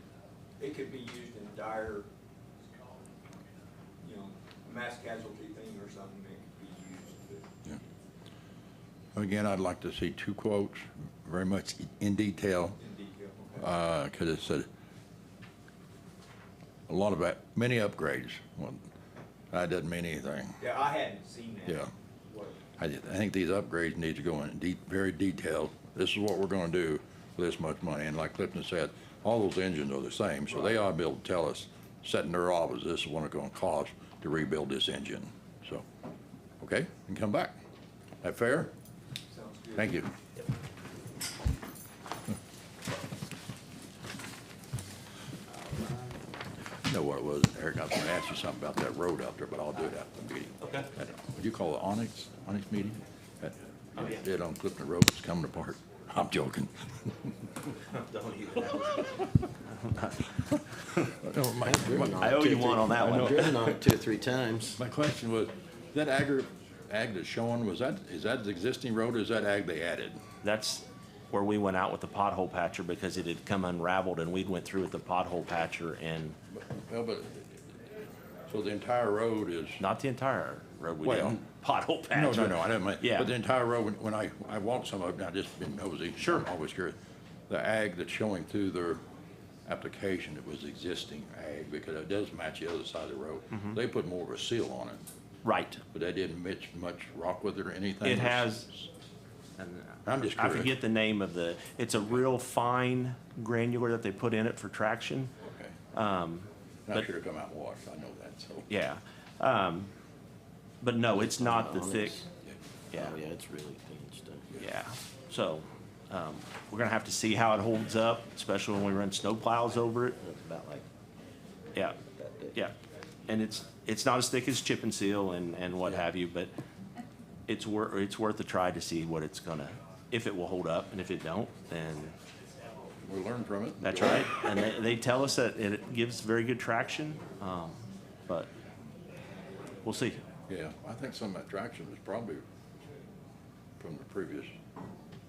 It could be used in dire, you know, mass casualty thing or something, it could be used. Again, I'd like to see two quotes, very much in detail, in detail. Uh, okay? because it's a, a lot of, up- many upgrades. Well, That doesn't mean anything. Yeah, I hadn't seen that. Yeah. What, I ju- I think these upgrades need to go in de- very detailed. This is what we're gonna do for this much money. And like Clifton said, all those engines are the same, so they ought to be able to tell us, setting their office, this is what it's gonna cost to rebuild this engine. So, okay, and come back. That fair? sounds good. Thank you. Know what it was, Eric, I was gonna ask you something about that road out there, but I'll do it after the meeting. Okay. At- Would you call it Onyx, Onyx meeting? At- Oh, yeah. Did on Clifton Road, it's coming apart. I'm joking. Don't even. No, my- my- I owe you one on that I've one. driven on it two or three times. My question was, that agri, ag that's showing, was that, is that the existing road or is that ag they added? That's where we went out with the pothole patcher because it had come unraveled and we went through with the pothole patcher and Well, but, so the entire road is. not the entire road. We Well- didn't pothole patch. No, no, no, I don't mind. Yeah. But the entire road, when- when I, I walked some of it, and I just been nosy. Sure. Always curious. The ag that's showing through their application, it was existing ag, because it does match the other side of the road. Mm-hmm. They put more of a seal on it, Right. but they didn't mix much rock with it or anything. It has. I'm just I curious. forget the name of the, it's a real fine granular that they put in it for traction. Okay. Um. Not but- sure to come out and watch, I know that, so. Yeah. Um, but no, it's not the Onyx. thick, yeah, Oh, yeah, it's really thin stuff. yeah. So, um, we're gonna have to see how it holds up, especially when we run snow plows over it. It's about like Yeah, that thick. yeah. And it's, it's not as thick as chip and seal and, and what have you, but it's wor, it's worth a try to see what it's gonna, if it will hold up, and if it don't, then We learned from it. That's right, and they, they tell us that it gives very good traction, um, but we'll see. Yeah, I think some of that traction was probably from the previous